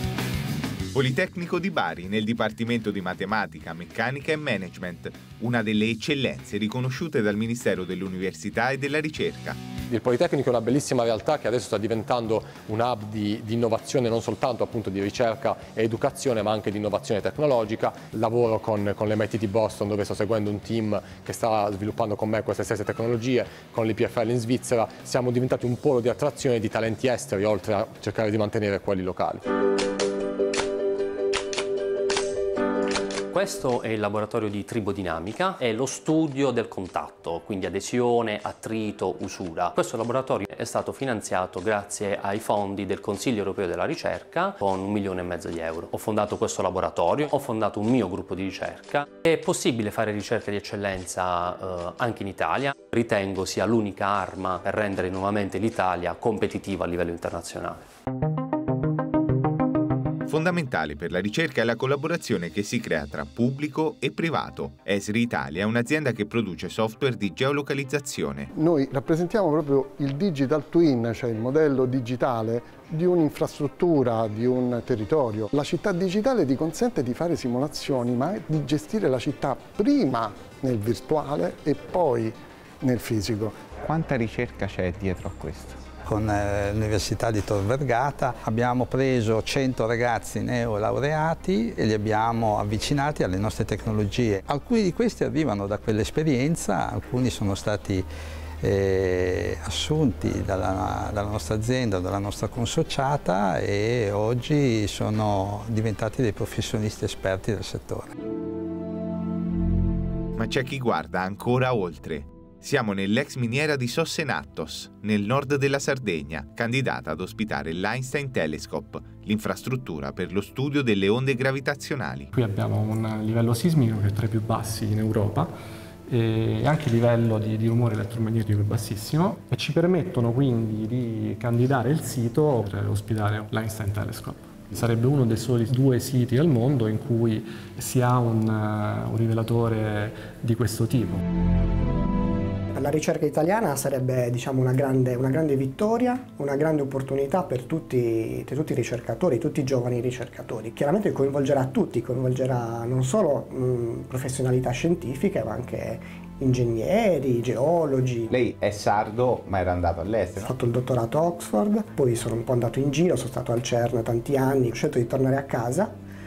Politecnico di Bari nel Dipartimento di Matematica, Meccanica e Management, una delle eccellenze riconosciute dal Ministero dell'Università e della Ricerca. Il Politecnico è una bellissima realtà che adesso sta diventando un hub di, di innovazione non soltanto appunto di ricerca e educazione ma anche di innovazione tecnologica. Lavoro con, con l'MIT Boston dove sto seguendo un team che sta sviluppando con me queste stesse tecnologie, con l'IPFL in Svizzera. Siamo diventati un polo di attrazione di talenti esteri oltre a cercare di mantenere quelli locali. Questo è il laboratorio di tribodinamica, è lo studio del contatto, quindi adesione, attrito, usura. Questo laboratorio è stato finanziato grazie ai fondi del Consiglio europeo della ricerca con un milione e mezzo di euro. Ho fondato questo laboratorio, ho fondato un mio gruppo di ricerca. È possibile fare ricerca di eccellenza eh, anche in Italia. Ritengo sia l'unica arma per rendere nuovamente l'Italia competitiva a livello internazionale. Fondamentale per la ricerca è la collaborazione che si crea tra pubblico e privato. Esri Italia è un'azienda che produce software di geolocalizzazione. Noi rappresentiamo proprio il digital twin, cioè il modello digitale di un'infrastruttura, di un territorio. La città digitale ti consente di fare simulazioni, ma di gestire la città prima nel virtuale e poi nel fisico. Quanta ricerca c'è dietro a questo? Con eh, l'Università di Tor Vergata. Abbiamo preso 100 ragazzi neolaureati e li abbiamo avvicinati alle nostre tecnologie. Alcuni di questi arrivano da quell'esperienza, alcuni sono stati eh, assunti dalla, dalla, nostra azienda, dalla nostra consociata e oggi sono diventati dei professionisti esperti del settore. Ma c'è chi guarda ancora oltre siamo nell'ex miniera di Sossenattos, nel nord della Sardegna, candidata ad ospitare l'Einstein Telescope, l'infrastruttura per lo studio delle onde gravitazionali. Qui abbiamo un livello sismico che è tra i più bassi in Europa e anche il livello di, di rumore elettromagnetico è bassissimo e ci permettono quindi di candidare il sito per ospitare l'Einstein Telescope. Sarebbe uno dei soli due siti al mondo in cui si ha un, un rivelatore di questo tipo la ricerca italiana sarebbe diciamo, una, grande, una, grande, vittoria, una grande opportunità per tutti, per tutti, i ricercatori, tutti i giovani ricercatori. Chiaramente coinvolgerà tutti, coinvolgerà non solo mh, professionalità scientifiche ma anche ingegneri, geologi. Lei è sardo ma era andato all'estero? Ho fatto il dottorato a Oxford, poi sono un po' andato in giro, sono stato al CERN tanti anni, ho scelto di tornare a casa